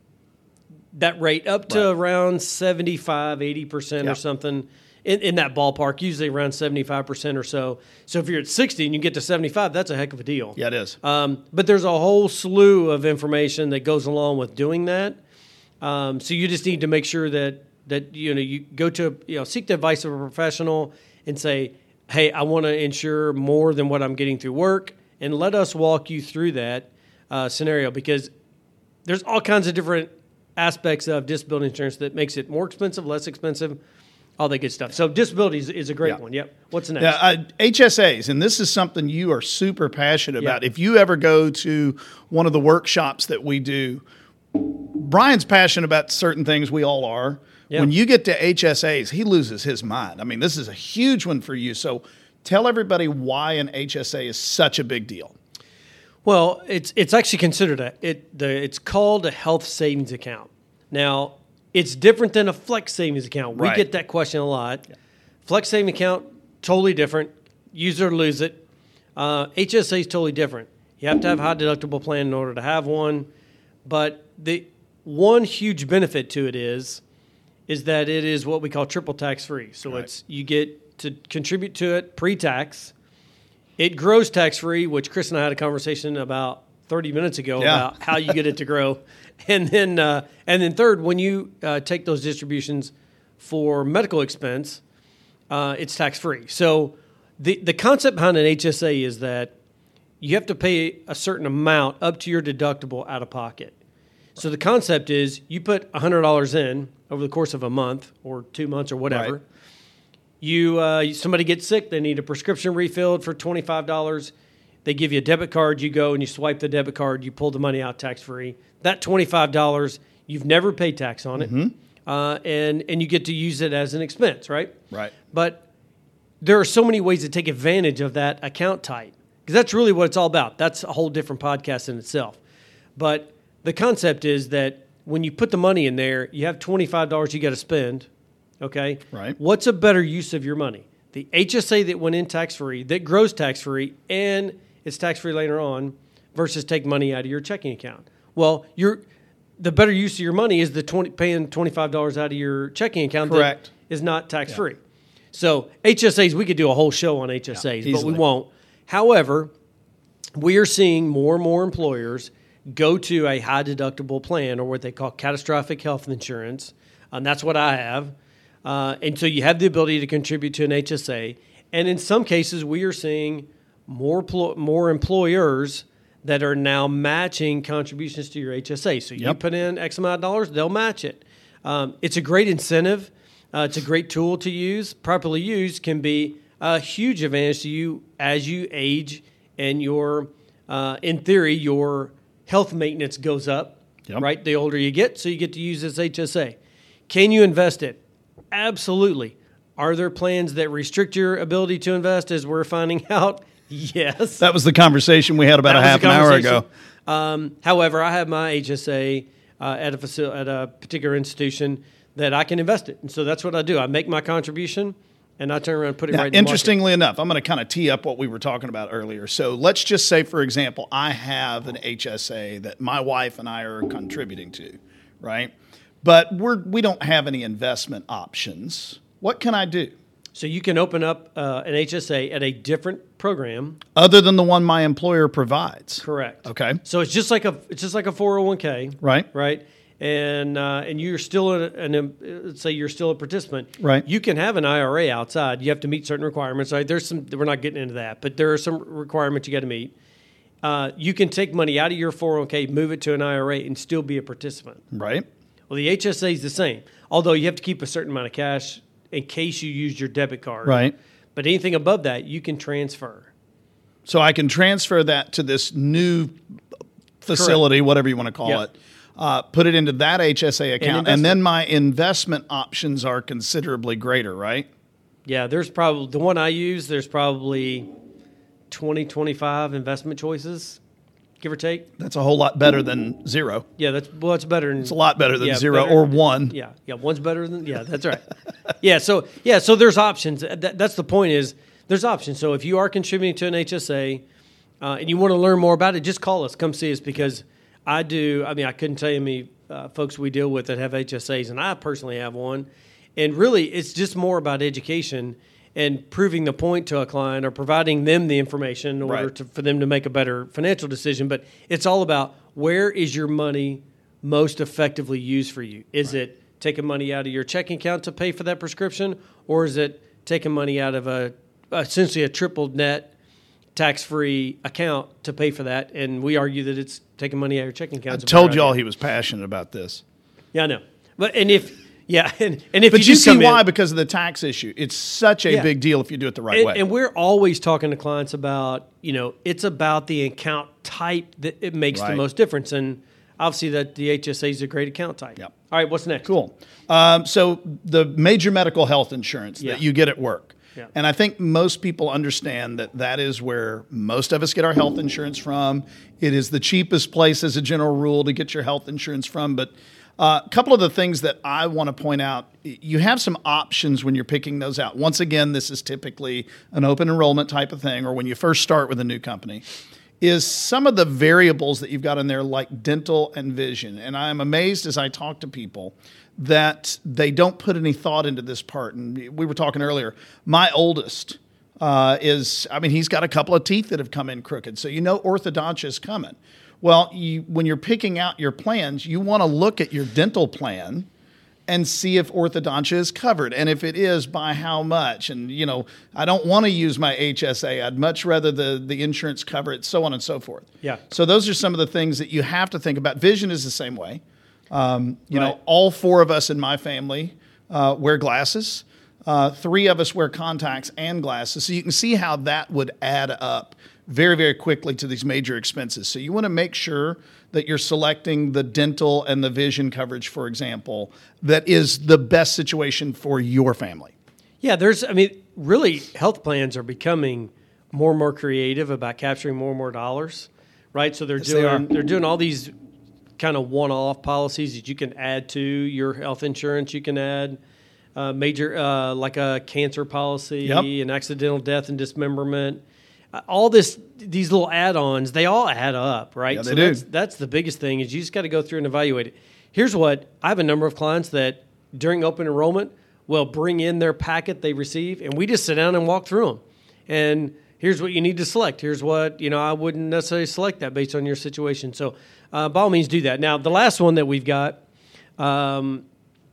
that rate up to Right. around 75, 80% Yeah. or something in, in that ballpark, usually around 75% or so. So if you're at 60 and you get to 75, that's a heck of a deal. Yeah, it is. Um, but there's a whole slew of information that goes along with doing that. Um, so you just need to make sure that that you know you go to you know seek the advice of a professional and say, hey, I want to insure more than what I'm getting through work, and let us walk you through that uh, scenario because there's all kinds of different aspects of disability insurance that makes it more expensive, less expensive. all that good stuff. So disability is, is a great Yeah. one. Yep. What's next? Yeah, uh, HSAs, and this is something you are super passionate about. If you ever go to one of the workshops that we do, Brian's passionate about certain things. We all are. Yeah. When you get to HSAs, he loses his mind. I mean, this is a huge one for you. So tell everybody why an HSA is such a big deal. Well, it's it's actually considered a it the it's called a health savings account. Now, it's different than a flex savings account. We Right. get that question a lot. Flex savings account totally different. Use it or lose it. Uh, HSA is totally different. You have to have a high deductible plan in order to have one. But the one huge benefit to it is is that it is what we call triple tax free. So Right. it's you get to contribute to it pre tax. It grows tax free, which Chris and I had a conversation about 30 minutes ago Yeah. about how you get it to grow. And then, uh, and then third, when you uh, take those distributions for medical expense, uh, it's tax free. So the the concept behind an HSA is that you have to pay a certain amount up to your deductible out of pocket. So the concept is you put $100 in over the course of a month or two months or whatever. Right. You uh, somebody gets sick, they need a prescription refilled for twenty five dollars. They give you a debit card. You go and you swipe the debit card. You pull the money out tax free. That twenty five dollars, you've never paid tax on it, uh, and and you get to use it as an expense, right? Right. But there are so many ways to take advantage of that account type because that's really what it's all about. That's a whole different podcast in itself. But the concept is that when you put the money in there, you have twenty five dollars you got to spend. Okay. Right. What's a better use of your money? The HSA that went in tax free, that grows tax free, and it's tax free later on, versus take money out of your checking account. Well, you're the better use of your money is the twenty paying twenty five dollars out of your checking account. Correct. That is not tax free. So HSAs, we could do a whole show on HSAs, but we won't. However, we are seeing more and more employers go to a high deductible plan or what they call catastrophic health insurance, and that's what I have. Uh, and so you have the ability to contribute to an HSA, and in some cases, we are seeing more plo- more employers that are now matching contributions to your HSA. So you Yep. put in X amount of dollars, they'll match it. Um, it's a great incentive. Uh, it's a great tool to use. Properly used can be a huge advantage to you as you age and your, uh, in theory, your health maintenance goes up. Yep. Right, the older you get, so you get to use this HSA. Can you invest it? Absolutely. Are there plans that restrict your ability to invest? As we're finding out, yes. That was the conversation we had about That a half an hour ago. Um, however, I have my HSA uh, at a facil- at a particular institution that I can invest it, and so that's what I do. I make my contribution, and I turn around and put it Now, right. in interestingly enough, I'm going to kind of tee up what we were talking about earlier. So let's just say, for example, I have an HSA that my wife and I are contributing to, right? But we're we don't have any investment options. What can I do So you can open up uh, an HSA at a different program. other than the one my employer provides? Correct. Okay. So it's just like a it's just like a 401k. Right. Right. And uh, and you're still a, an let's say you're still a participant. Right. You can have an IRA outside. You have to meet certain requirements. Right. There's some. We're not getting into that, but there are some requirements you got to meet. Uh, you can take money out of your 401k, move it to an IRA, and still be a participant. Right. Well, the HSA is the same, although you have to keep a certain amount of cash in case you use your debit card. Right. But anything above that, you can transfer. So I can transfer that to this new facility, whatever you want to call Yeah. it. Uh, put it into that HSA account, and, invest then my investment options are considerably greater, right? Yeah, there's probably the one I use. There's probably 20, 25 investment choices, give or take. That's a whole lot better than zero. Yeah, that's well, it's better than It's a lot better than Yeah, zero better- or one. Yeah, yeah, one's better than yeah. That's right. yeah, so yeah, so there's options. That, that's the point is there's options. So if you are contributing to an HSA uh, and you want to learn more about it, just call us. Come see us because I do. I mean, I couldn't tell you many uh, folks we deal with that have HSAs, and I personally have one. And really, it's just more about education and proving the point to a client or providing them the information in order Right. to, for them to make a better financial decision. But it's all about where is your money most effectively used for you? Is it taking money out of your checking account to pay for that prescription, or is it taking money out of a essentially a triple net tax free account to pay for that? And we argue that it's taking money out of your checking account. I told y'all idea. he was passionate about this. Yeah, I know. But and if Yeah, and, and if But you, you, see come in- why? Because of the tax issue. It's such a Yeah. big deal if you do it the right and, way. and we're always talking to clients about you know it's about the account type that it makes the most difference and obviously that the hsa is a great account type Yep. all right what's next Cool. Um, so the major medical health insurance Yeah. that you get at work. Yeah. And I think most people understand that that is where most of us get our health insurance from. It is the cheapest place, as a general rule, to get your health insurance from. But uh, a couple of the things that I want to point out you have some options when you're picking those out. Once again, this is typically an open enrollment type of thing, or when you first start with a new company is some of the variables that you've got in there, like dental and vision. And I'm amazed as I talk to people that they don't put any thought into this part. And we were talking earlier, my oldest uh, is, I mean, he's got a couple of teeth that have come in crooked. So you know orthodontia is coming. Well, you, when you're picking out your plans, you want to look at your dental plan and see if orthodontia is covered. And if it is by how much? And you know i don't want to use my hsa i'd much rather the, the insurance cover it so on and so forth. Yeah. so those are some of the things that you have to think about. Vision is the same way. Um, you Right. know all four of us in my family uh, wear glasses. Uh, three of us wear contacts and glasses so you can see how that would add up very very quickly to these major expenses. So you want to make sure that you're selecting the dental and the vision coverage for example that is the best situation for your family. Yeah there's i mean really health plans are becoming more and more creative about capturing more and more dollars right? So they're they doing are. they're doing all these kind of one-off policies that you can add to your health insurance. You can add uh, major uh, like a cancer policy Yep. an accidental death and dismemberment all this these little add-ons they all add up right? Yeah, they so do. that's that's the biggest thing is you just got to go through and evaluate it. Here's what i have a number of clients that during open enrollment will bring in their packet they receive and we just sit down and walk through them and here's what you need to select. Here's what you know i wouldn't necessarily select that based on your situation. So uh, by all means do that. Now the last one that we've got um,